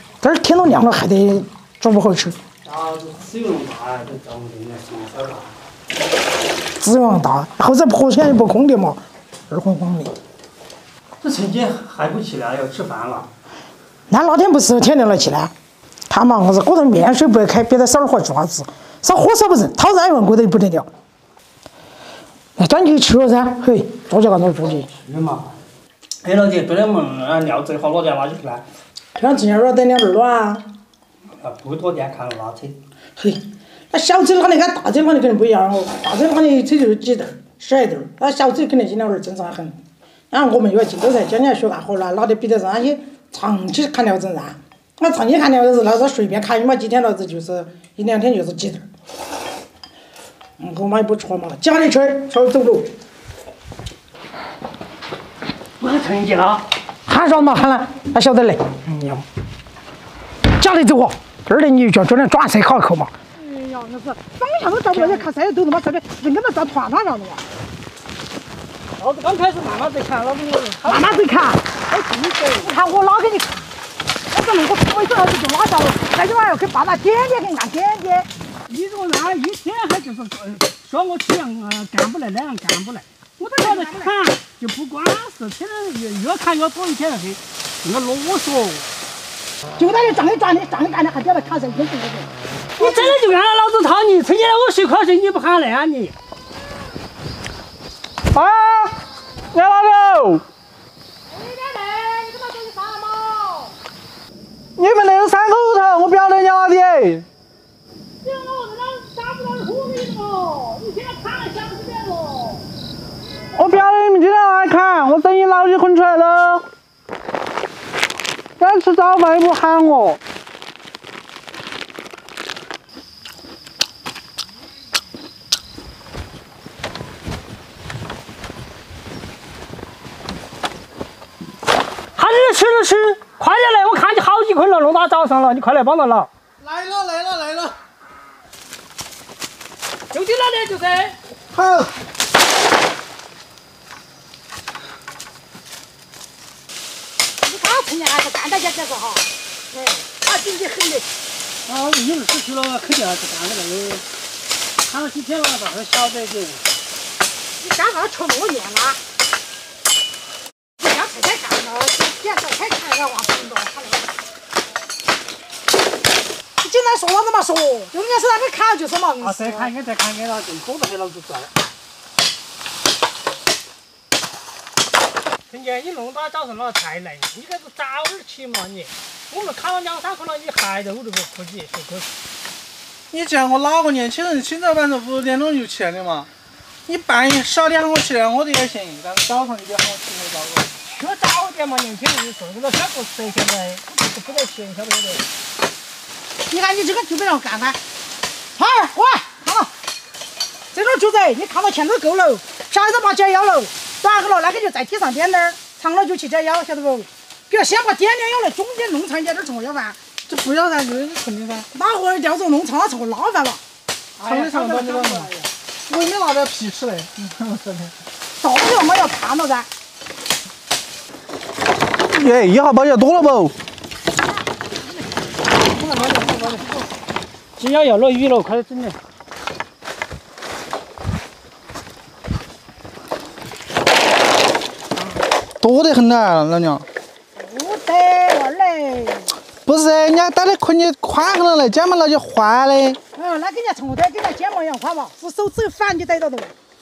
这儿天都亮了，还得煮不好吃。啊，资源大，这照顾人家心烧大。资源大，后者坡前也不空的嘛，二晃晃的。这陈姐还不起来，要吃饭了。那那天不是天亮了起来？看嘛，我是锅头面水不开，别的烧火做啥子？烧火烧不成，讨债问锅头不得了。那端起去了噻，嘿，做起干多做起。去嘛？哎，老姐，做点梦，那料最好拿点垃圾去呢。像今天儿等两盆卵。啊，啊不多点看拉车。嘿，那小车的跟大车的肯定不一样哦。大车的一车就是几袋儿，十来袋儿。那小车肯定斤两儿正常很。然后我们有个镜头在，今年学干活了，哪里比得上那些长期看料整噻？那长期看料子，那是随便看，一嘛几天老子就是一两天就是几袋儿。嗯，我妈也不错嘛，家里吃，稍微走路。我喊陈姐了，喊上嘛喊了，他晓得嘞。哎呀，家里走啊，这儿的你就叫点转色烤一口嘛。哎呀，那是方向都找不到，你看山里走的嘛，这边人跟他找团团上的呀。老子刚开始慢慢在看，老子慢慢在看。哎，你看我拉给你看，我这弄个坡一走还是就拉下了，那就还要去把那点点给你按点点。你这个那一天还就是说我这样干不来，那样干不来，我都晓得看，就不管是天天越越看越多，一天黑，那啰嗦。就那里站一站的，站一站的，还叫他卡上天去你真的就让老子掏你，趁现在我谁考试你不喊来啊你？啊，杨老头。你们那个山口头，我不要得你了的。我不要你们今天来看，我等你老几捆出来了。该吃早饭也不喊我。喊你吃就吃，快点来！我看你好几捆了，弄到早上了，你快来帮着了。来了来了来了，就在那里就是。好。趁年还是干大家这个哈，哎，他紧得很的。啊，你儿出去了，肯定还是干的那个，看了几天了，倒是晓得的。你干啥吃落叶啊？你家太太干了，点菜太看了，往很多看了。你简单说啥子嘛说，就人家是那个看就是嘛。啊，再看眼再看眼了，就多的给老子做。陈姐，你弄到早上了太累，你该是早点起嘛你。我们看了两三捆了，你还在屋头不哭唧，受可气。你见过哪个年轻人清早晚上五点钟就起来的嘛？你半夜十二点喊我起来，我都也行，但是早上你就喊我起来早个。去早点嘛，年轻人做这个小不吃现在，我就是不得闲，晓不晓得？你看你这个就不要干饭。好，了，这种猪仔，你看到钱都够了，下一次把脚腰了。短了，那个就在地上点点儿，长了就去摘腰，晓得不？不要先把点点要来，中间弄长一点点葱要饭，这不要噻，就是纯的噻。哪会吊着弄长了臭拉饭了？长的长短的短嘛。我也没拿点皮吃嘞，到时候嘛要看了噻。耶，一下包要多了不？今天要落雨了，快点整点。多得很呐，老娘。不得玩嘞。不是，人家打的捆你宽很了嘞，肩膀那就宽嘞。嗯，那给人家从头跟人家肩膀一样宽嘛，是手指反就逮到的。